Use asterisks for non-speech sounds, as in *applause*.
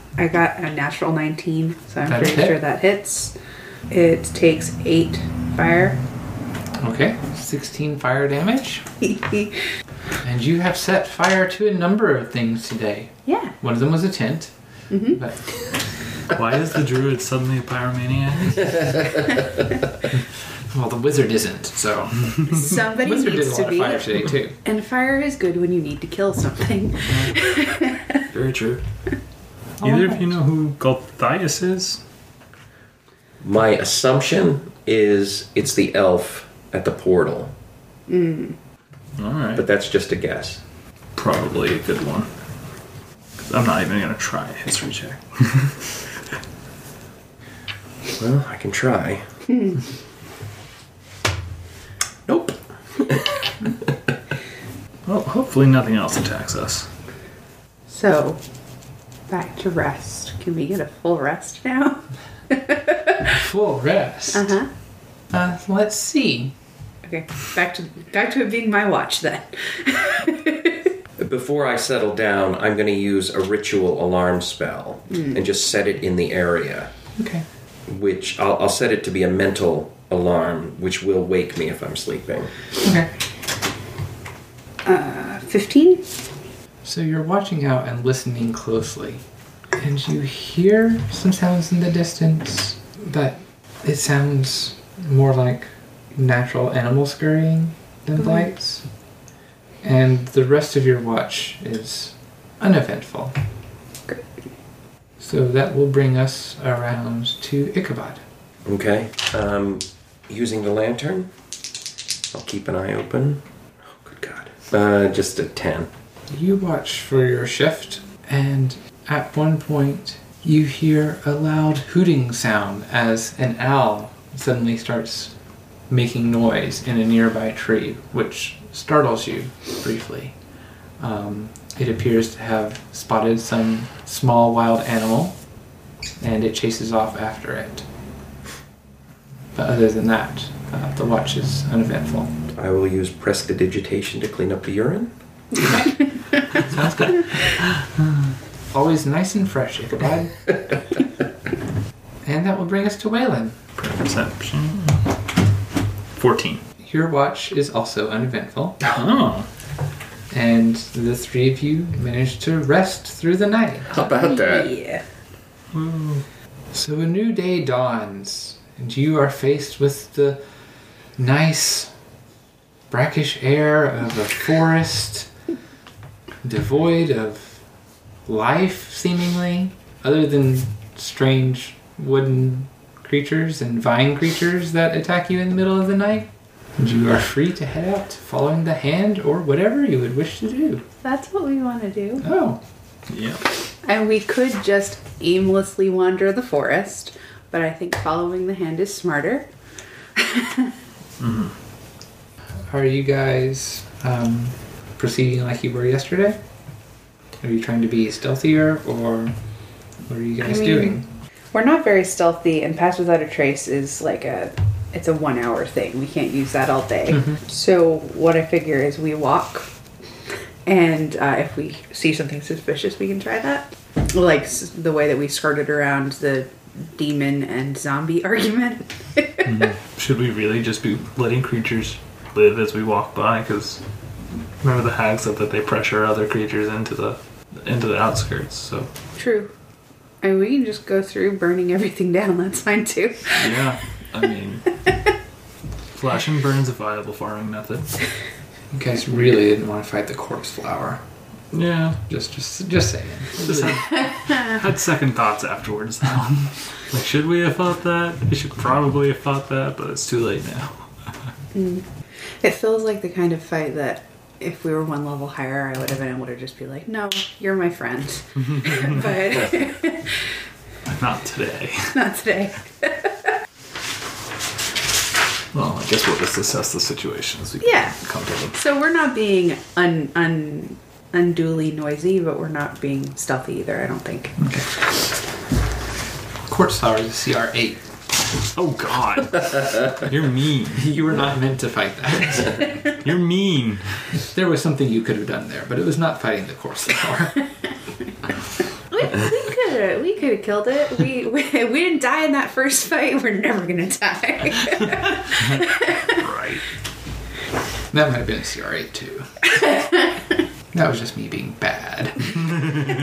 I got a natural 19, so I'm That pretty hit. sure that hits. It takes 8 fire. *laughs* Okay. 16 fire damage. And you have set fire to a number of things today. yeah. One of them was a tent. Mm-hmm. But why is the druid suddenly a pyromaniac well, the wizard isn't, so *laughs* Somebody wizard did a lot needs to of be. fire today too. And fire is good when you need to kill something. Very true. either of you know who Golthias is My assumption is it's the elf at the portal, all right but that's just a guess. probably a good one 'Cause i'm not even gonna try a history check Well, I can try. nope. *laughs* well hopefully nothing else attacks us So, back to rest. Can we get a full rest now? Full rest. Uh huh. Uh, let's see. Okay, back to back to it being my watch then. Before I settle down, I'm going to use a ritual alarm spell and just set it in the area, Okay. which I'll, I'll set it to be a mental alarm, which will wake me if I'm sleeping. Okay. Uh, Fifteen. So you're watching out and listening closely, and you hear some sounds in the distance, but it sounds more like natural animal scurrying than lights. And the rest of your watch is uneventful. So that will bring us around to Ichabod. Okay. Um, using the lantern, I'll keep an eye open. Oh, good God. Uh, just a 10. You watch for your shift, and at one point, you hear a loud hooting sound as an owl suddenly starts making noise in a nearby tree, which startles you briefly. Um, it appears to have spotted some small wild animal, and it chases off after it. But other than that, uh, the watch is uneventful. I will use prestidigitation to clean up the urine. Sounds good. Always nice and fresh, Ichabod. and that will bring us to Waylon. Perception. 14. Your watch is also uneventful, Oh. and the three of you manage to rest through the night. How about that? Yeah. So a new day dawns, and you are faced with the nice, brackish air of a forest, devoid of life, seemingly, other than strange wooden creatures and vine creatures that attack you in the middle of the night. And you are free to head out, following the hand or whatever you would wish to do. That's what we want to do. Oh, Yep. And we could just aimlessly wander the forest, but I think following the hand is smarter. are you guys um, proceeding like you were yesterday? Are you trying to be stealthier, or what are you guys mean- doing? We're not very stealthy, and Pass Without a Trace is like a. It's a one hour thing. We can't use that all day. So, what I figure is we walk, and uh, if we see something suspicious, we can try that. Like s- the way that we skirted around the demon and zombie *laughs* argument. Should we really just be letting creatures live as we walk by? Because remember the hag said that they pressure other creatures into the into the outskirts. So True. And we can just go through burning everything down. *laughs* That's fine too. yeah, I mean, flash and burn is a viable farming method. You guys really didn't want to fight the corpse flower. Yeah, Just, just, just saying. just had, had second thoughts afterwards. Though. like, should we have fought that? We should probably have fought that, but it's too late now. It feels like the kind of fight that if we were one level higher, I would have been able to just be like, no, you're my friend. *laughs* but Not today. not today. Well, I guess we'll just assess the situation as we Yeah. come to them. So we're not being un, un, unduly noisy, but we're not being stealthy either, I don't think. Corpse flower is a CR8. Oh God, you're mean. *laughs* You were not meant to fight that. You're mean. there was something you could have done there, but it was not fighting the corpse flower. We, we could have we could have killed it. We, we we didn't die in that first fight. We're never gonna die. Right. that might have been a CR8 too. that was just me being bad.